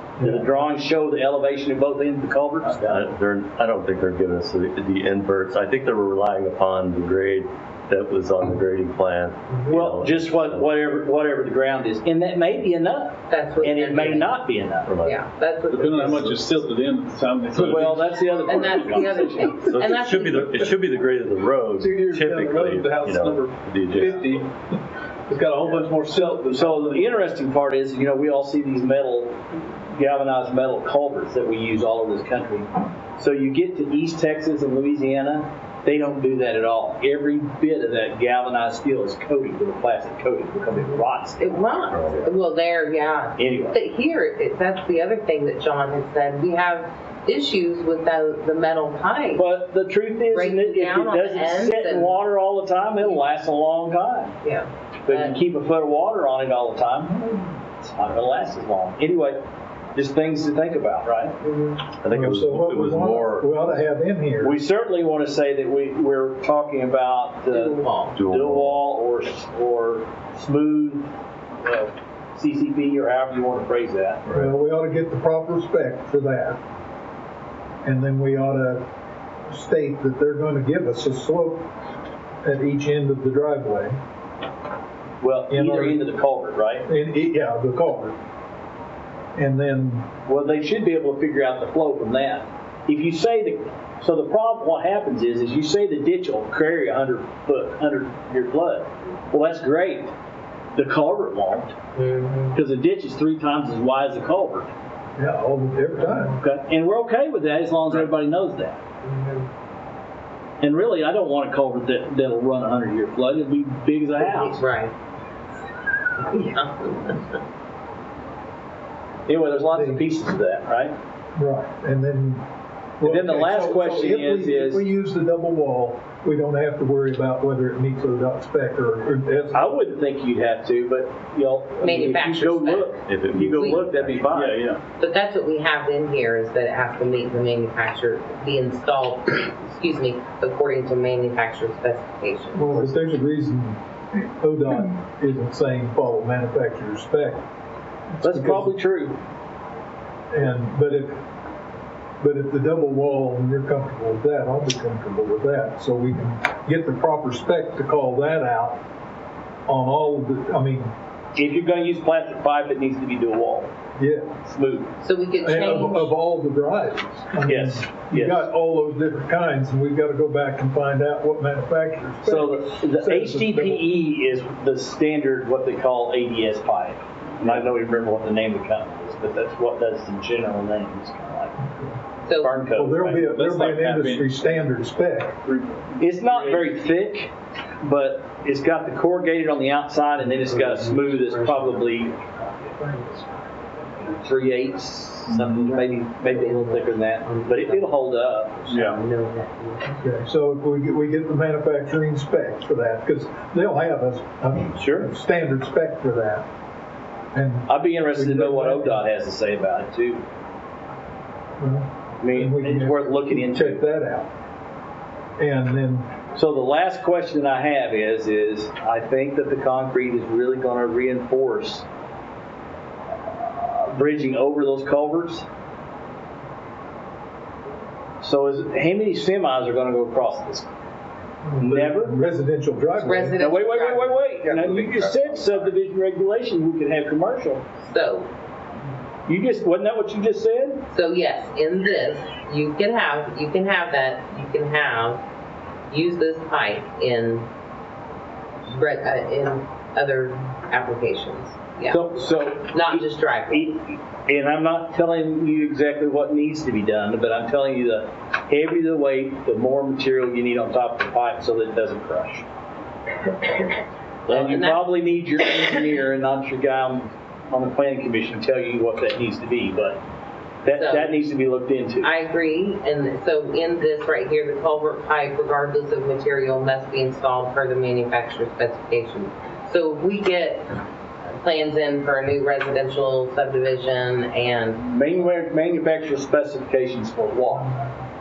Do the drawings show the elevation of both ends of the culverts? Uh, They're, I don't think they're giving us the the inverts. I think they were relying upon the grade that was on the grading plan. you Well, know, just what, whatever, whatever the ground is, and that may be enough, That's what. and it may not be enough. from a- Yeah, that's what. Depending on how much is silted in at the time they put it. in. Well, that's the other part. And that's the other thing. So And it that's- should be, the it should be the grade of the road Two years down the typically, road, you the house number know. the adjacent- Fifty, it's got a whole bunch more silt than. So the interesting part is, you know, we all see these metal, galvanized metal culverts that we use all over this country. So you get to East Texas and Louisiana, they don't do that at all. Every bit of that galvanized steel is coated with a plastic coating because it rots. It runs. Well, there, yeah. Anyway. But here, it- that's the other thing that John has said. We have issues with the, the metal pipe. But the truth is, Breaks and it- if down on it the doesn't ends sit in and- water all the time, it'll last a long time. Yeah. But you keep a foot of water on it all the time, it's not gonna last as long. Anyway, just things to think about, right? Mhm. I think it was, it So what we was want- We more ought to have in here. We certainly want to say that we, we're talking about Dual the wall. Dual dual wall or, or smooth uh, CCP or however you want to phrase that. Well, we ought to get the proper respect for that. And then we ought to state that they're going to give us a slope at each end of the driveway. Well, In either order- end of the culvert, right? And, it- e, yeah, the culvert. And then Well, they should be able to figure out the flow from that. If you say the, so the problem, what happens is, is you say the ditch will carry a hundred foot, hundred year flood. Well, that's great. The culvert won't, because the ditch is three times as wide as the culvert. Yeah, all the, every time. Okay, and we're okay with that as long as everybody knows that. Mm-hmm. And really, I don't want a culvert that, that'll run a hundred year flood, it'll be big as a house. Right. Yeah. Anyway, there's lots of pieces to that, right? Right, and then. And then the Okay, last so- so question if we- is- is- If we use the double wall, we don't have to worry about whether it meets ODOT spec or. or that's- I wouldn't think you'd have to, but, you know. I mean, if you go Manufacturer's spec. look, If it If you go meets- look, that'd be fine. Yeah, yeah. But that's what we have in here, is that it has to meet the manufacturer, be installed, excuse me, according to manufacturer specifications. Well, if there's a reason ODOT isn't saying follow manufacturer's spec. That's probably true. And, but if, but if the double wall, and you're comfortable with that, I'll be comfortable with that. So we can get the proper spec to call that out on all of the, I mean, If you're gonna use plastic pipe, it needs to be dual wall, yeah. smooth. So we could And Of, of change, all the varieties. I mean, Yes, You yes. got all those different kinds, and we've got to go back and find out what manufacturers. So the, the HDPE E is the standard, what they call ADS pipe. And I don't even remember what the name of the company is, but that's what, that's the general name, it's kind of like so, burn coat. Well, there'll be, a- right? there'll like be an having- industry standard spec. Three- It's not very thick, but it's got the corrugated on the outside and then it's got a smooth that's probably three eighths, something, maybe, maybe a little thicker than that, but it, it'll hold up. Yeah. know that. Okay, so if we get, we get the manufacturing spec for that, because they'll have a, a Sure. standard spec for that. And, I'd be interested to know what ODOT has to say about it too. well, I mean, we can it's worth looking into. check that out. And then, So the last question I have is, is I think that the concrete is really going to reinforce uh, bridging over those culverts. So is, how many semis are going to go across this? Never? residential driveway. Resident- Now, wait, wait, wait, wait, wait. Now, you just said subdivision regulation, we can have commercial. So, You just, wasn't that what you just said? so yes, in this, you can have, you can have that, you can have, use this pipe in, re- uh, in other applications. Yeah, So, e-, so. not just driveway. And I'm not telling you exactly what needs to be done, but I'm telling you the heavier the weight, the more material you need on top of the pipe so that it doesn't crush. And you And that- probably need your engineer and not your guy on, on the planning commission to tell you what that needs to be, but that, So- that needs to be looked into. I agree, and so in this right here, the culvert pipe, regardless of material, must be installed per the manufacturer's specifications. So if we get plans in for a new residential subdivision and Manu- Manufacturer specifications for what?